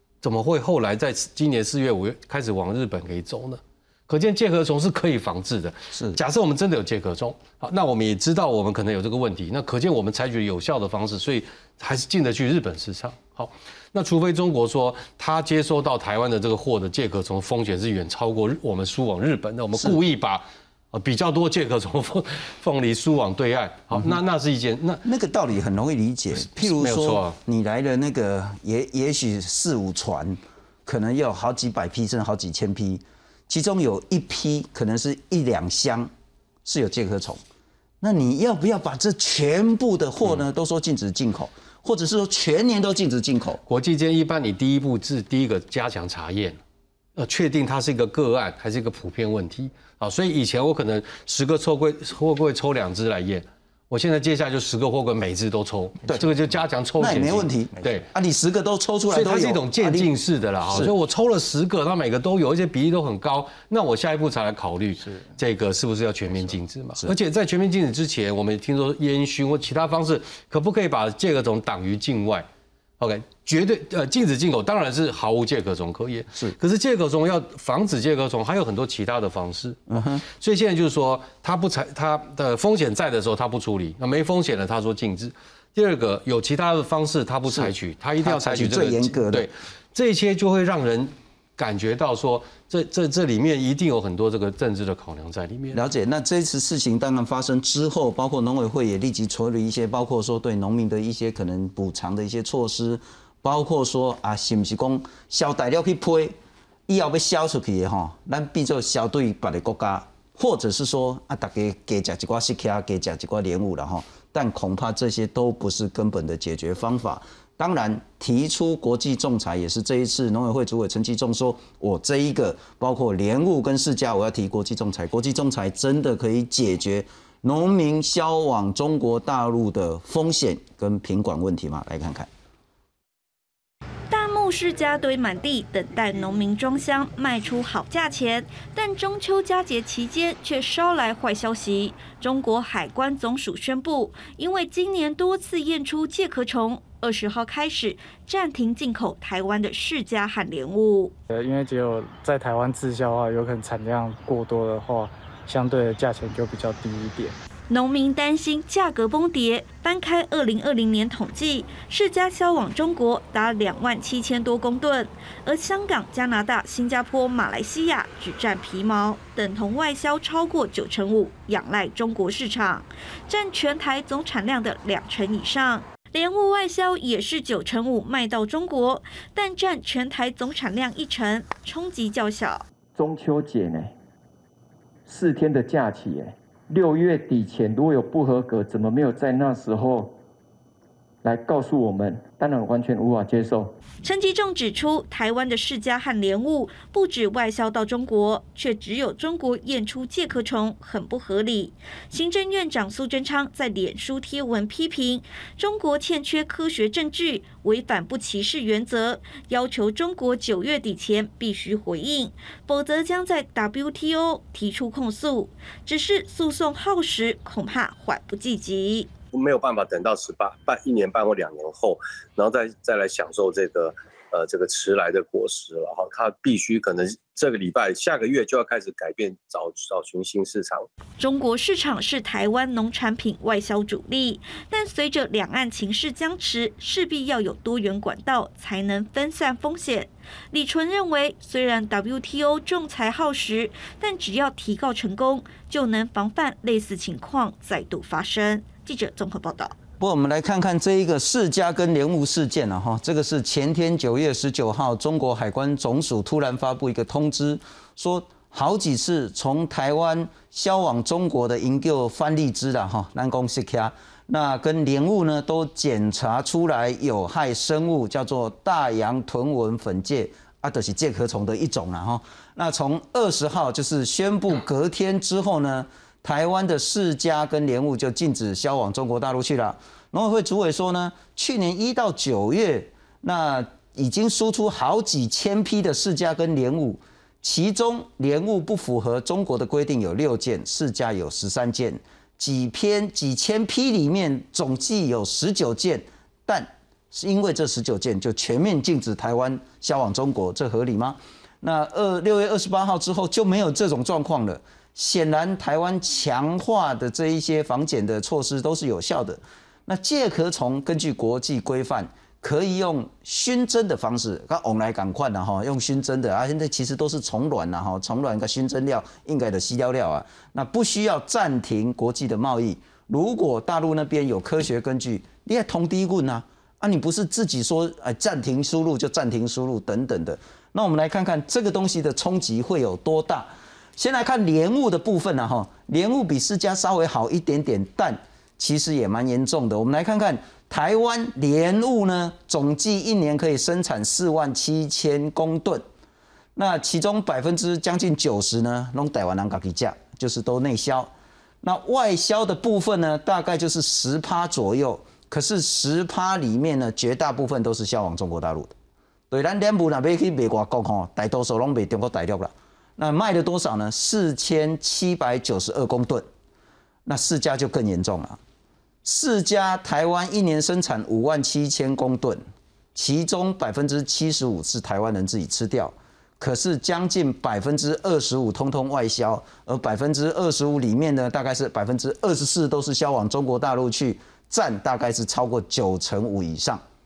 怎么会后来在今年四月、五月开始往日本给走呢？可见介壳虫是可以防治的。是，假设我们真的有介壳虫，好，那我们也知道我们可能有这个问题。那可见我们采取有效的方式，所以还是进得去日本市场。好，那除非中国说他接收到台湾的这个货的介壳虫风险是远超过我们输往日本的，我们故意把啊比较多介壳虫凤 凤梨输往对岸。好，那那是一件那那个道理很容易理解。譬如说，你来的那个也也许四五船，可能要好几百批甚至好几千批。其中有一批可能是一两箱是有介壳虫，那你要不要把这全部的货呢都说禁止进口，或者是说全年都禁止进口？国际间一般你第一步是第一个加强查验，呃，确定它是一个个案还是一个普遍问题啊？所以以前我可能十个抽柜货柜抽两只来验。我现在接下来就十个货柜，每只都抽，对，这个就加强抽检，那也没问题。对啊，你十个都抽出来，所以它是一种渐进式的啦。所以我抽了十个，那每个都有一些比例都很高，那我下一步才来考虑这个是不是要全面禁止嘛？而且在全面禁止之前，我们听说烟熏或其他方式，可不可以把这个种挡于境外？OK，绝对呃禁止进口当然是毫无介壳虫可以，是。可是介壳虫要防止介壳虫，还有很多其他的方式。嗯哼。所以现在就是说，它不采它的风险在的时候，它不处理；那没风险了，他说禁止。第二个有其他的方式，他不采取，他一定要采取最严格的。对，这些就会让人。感觉到说，这这这里面一定有很多这个政治的考量在里面。了解。那这次事情当然发生之后，包括农委会也立即处理一些，包括说对农民的一些可能补偿的一些措施，包括说啊，是不是讲销大料去批，以后被销出去的哈，咱变做销对别的国家，或者是说啊，大家给食一寡西卡，给食一寡莲雾了哈，但恐怕这些都不是根本的解决方法。当然，提出国际仲裁也是这一次农委会主委陈其仲说，我这一个包括莲雾跟世家，我要提国际仲裁。国际仲裁真的可以解决农民销往中国大陆的风险跟品管问题吗？来看看。大木世家堆满地，等待农民装箱卖出好价钱，但中秋佳节期间却捎来坏消息。中国海关总署宣布，因为今年多次验出介壳虫。二十号开始暂停进口台湾的世家和莲雾。呃，因为只有在台湾滞销的话，有可能产量过多的话，相对的价钱就比较低一点。农民担心价格崩跌。翻开二零二零年统计，世家销往中国达两万七千多公吨，而香港、加拿大、新加坡、马来西亚只占皮毛，等同外销超过九成五，仰赖中国市场，占全台总产量的两成以上。莲雾外销也是九成五卖到中国，但占全台总产量一成，冲击较小。中秋节呢，四天的假期，哎，六月底前如果有不合格，怎么没有在那时候？来告诉我们，当然完全无法接受。陈吉仲指出，台湾的世家和莲雾不止外销到中国，却只有中国验出介壳虫，很不合理。行政院长苏贞昌在脸书贴文批评中国欠缺科学证据，违反不歧视原则，要求中国九月底前必须回应，否则将在 WTO 提出控诉。只是诉讼耗时，恐怕缓不济急。没有办法等到十八半一年半或两年后，然后再再来享受这个呃这个迟来的果实了哈。他必须可能这个礼拜下个月就要开始改变，找找寻新市场。中国市场是台湾农产品外销主力，但随着两岸情势僵持，势必要有多元管道才能分散风险。李纯认为，虽然 WTO 仲裁耗时，但只要提告成功，就能防范类似情况再度发生。记者综合报道。不过，我们来看看这一个世家跟莲雾事件了哈。这个是前天九月十九号，中国海关总署突然发布一个通知，说好几次从台湾销往中国的营救番荔枝了哈，南宫西卡，那跟莲雾呢都检查出来有害生物，叫做大洋豚纹粉介，啊，就是介壳虫的一种了哈。那从二十号就是宣布隔天之后呢？台湾的世家跟莲雾就禁止销往中国大陆去了。农委会主委说呢，去年一到九月，那已经输出好几千批的世家跟莲雾，其中莲雾不符合中国的规定有六件，世家有十三件，几篇几千批里面总计有十九件，但是因为这十九件就全面禁止台湾销往中国，这合理吗？那二六月二十八号之后就没有这种状况了。显然，台湾强化的这一些防检的措施都是有效的。那介壳虫根据国际规范，可以用熏蒸的方式，它往来赶快的哈，用熏蒸的啊。现在其实都是虫卵呐哈，虫卵跟熏蒸料应该的吸料料啊，那不需要暂停国际的贸易。如果大陆那边有科学根据，你也通低棍呐啊，你不是自己说哎暂停输入就暂停输入等等的。那我们来看看这个东西的冲击会有多大。先来看莲雾的部分呢，哈，莲雾比世家稍微好一点点，但其实也蛮严重的。我们来看看台湾莲雾呢，总计一年可以生产四万七千公吨，那其中百分之将近九十呢，弄台湾人自己价，就是都内销。那外销的部分呢，大概就是十趴左右，可是十趴里面呢，绝大部分都是销往中国大陆的。对，咱莲雾那边去卖外国吼，大多数拢卖中国大陆了。那卖了多少呢？四千七百九十二公吨。那四家就更严重了。四家台湾一年生产五万七千公吨，其中百分之七十五是台湾人自己吃掉，可是将近百分之二十五通通外销，而百分之二十五里面呢，大概是百分之二十四都是销往中国大陆去，占大概是超过九成五以上，